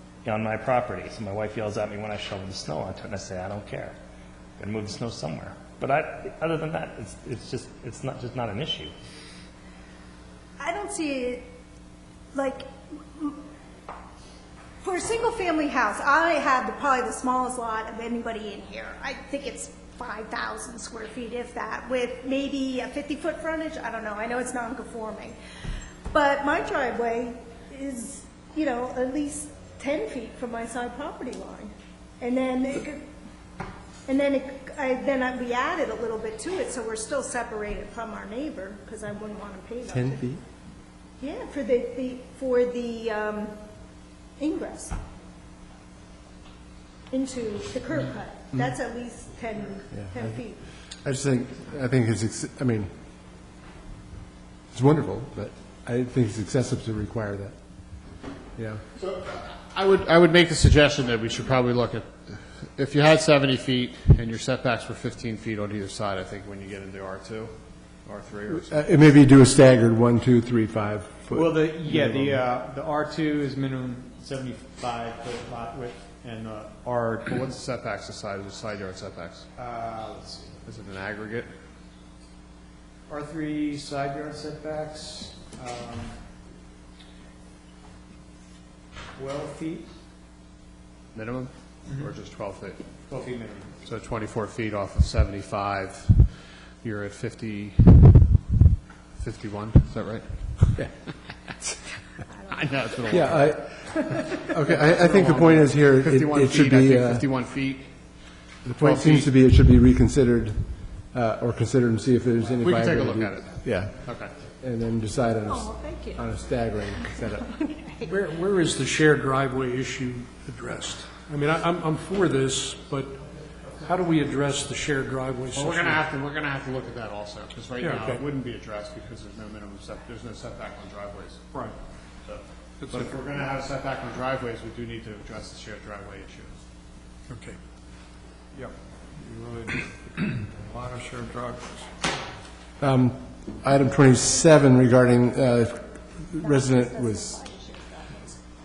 on my property. So my wife yells at me when I shovel the snow onto it, and I say, I don't care. I'm going to move the snow somewhere. But I, other than that, it's, it's just, it's not, just not an issue. I don't see it, like, m- for a single-family house, I have the- probably the smallest lot of anybody in here. I think it's 5,000 square feet, if that, with maybe a 50-foot frontage, I don't know, I know it's non-conforming. But my driveway is, you know, at least 10 feet from my side property line. And then it could, and then it, I, then I- we added a little bit to it, so we're still separated from our neighbor, because I wouldn't want to pave up to feet? yeah, for the, the, for the, um, ingress into the curb cut. That's at least ten, ten feet. Mm-hmm. I just think, I think it's, ex- I mean, it's wonderful, but I think it's excessive to require that. Yeah. I would, I would make the suggestion that we should probably look at, if you had 70 feet and your setbacks were 15 feet on either side, I think when you get into R2, R3 or something. Uh, and maybe do a staggered one, two, three, five foot. Well, the, yeah, the, uh, the R2 is minimum 75 foot lot width, and the R, But what's the setbacks, the side, the side yard setbacks? uh, let's see, Is it an aggregate? R3 side yard setbacks, um, 12 feet, minimum, or just 12 feet? 12 feet minimum. So 24 feet off of 75, you're at 50, 51, is that right? I know, it's been a Yeah, while. I, okay, I, I think the point is here, it- 51 it should feet, I be, think, uh, 51 feet. the point seems to be it should be reconsidered, uh, or considered and see if there's any We can take a viability. look at it. Yeah, Okay. and then decide on a, Oh, thank you. s- on a staggering setup. Where, where is the shared driveway issue addressed? I mean, I- I'm, I'm for this, but how do we address the shared driveway Well, situation? we're going to have to, we're going to have to look at that also, because right Yeah, now, it okay. wouldn't be addressed because there's no minimum set, there's no setback on driveways. Right. So- But if we're going to have a setback on driveways, we do need to address the shared driveway issue. Okay. Yep. You really do. A lot of shared driveways. Um, Item 27 regarding uh, resident was,